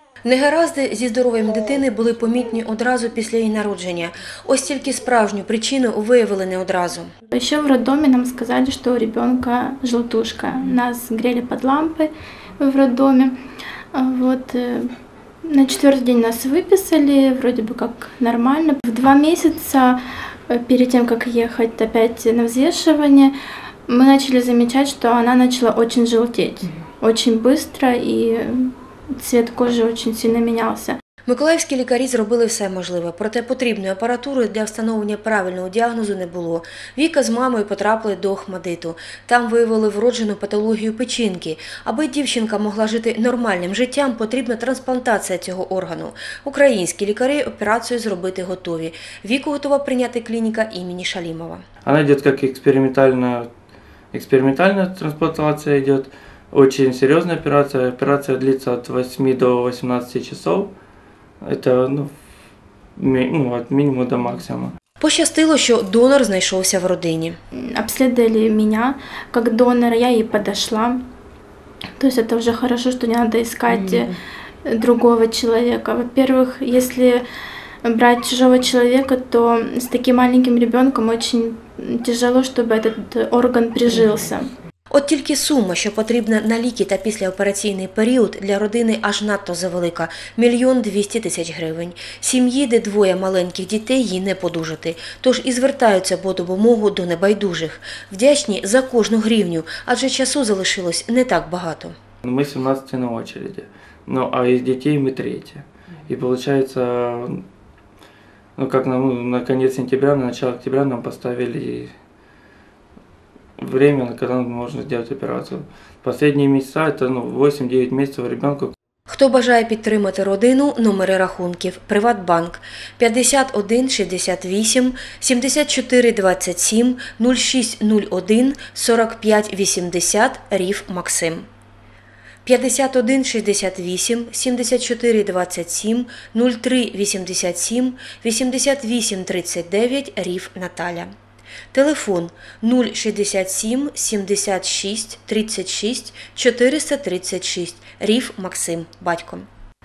Негаразди зі здоров'ям дитини були помітні одразу після її народження. Ось тільки справжню причину виявили не одразу. Еще в роддоме нам сказали, что у ребенка желтушка. Нас грели под лампой в роддоме. А Вот э, на четвертый день нас выписали, вроде бы как нормально. В два месяца э, перед тем, как ехать опять на взвешивание, мы начали замечать, что она начала очень желтеть. Очень быстро и цвет кожи очень сильно менялся. Миколаївські лікарі зробили все можливе, проте потрібної апаратури для встановлення правильного діагнозу не було. Віка з мамою потрапили до Охмадиту. Там виявили вроджену патологію печінки. Аби дівчинка могла жити нормальним життям, потрібна трансплантація цього органу. Українські лікарі операцію зробити готові. Віку готова прийняти клініка імені Шалімова. Она идет как экспериментальная, экспериментальная трансплантация идет. Очень серьезная операция. Операция длится от 8 до 18 часов. Это ну, ну, від мінімуму до максимуму. Пощастило, що донор знайшовся в родині. Обследовали мене як донора, я їй підійшла. Тобто це вже хорошо, що не треба шукати mm. другого. Во-первых, якщо брать чужого человека, то с таким маленьким ребенком очень тяжело, чтобы этот орган прижился. От тільки сума, що потрібна на ліки та післяопераційний період для родини аж надто завелика – мільйон двісті тисяч гривень. Сім'ї, де двоє маленьких дітей, їй не подужати. Тож і звертаються по допомогу до небайдужих. Вдячні за кожну гривню, адже часу залишилось не так багато. Мы 17 на очереди. Ну, а из детей мы третьи. И получается, ну, как на, ну, на конец сентября, на начало октября нам поставили время, на когда можно сделать операцию. Последние месяца, это ну, 8-9 месяцев ребенку, Хто бажає підтримати родину, номери рахунків. Приватбанк 51 68 74 27 0601 45 80 Рів Максим. 51 68 74 27 03 87 88 39 Рів Наталя. Телефон 067 76 36 436 Рів Максим Батько.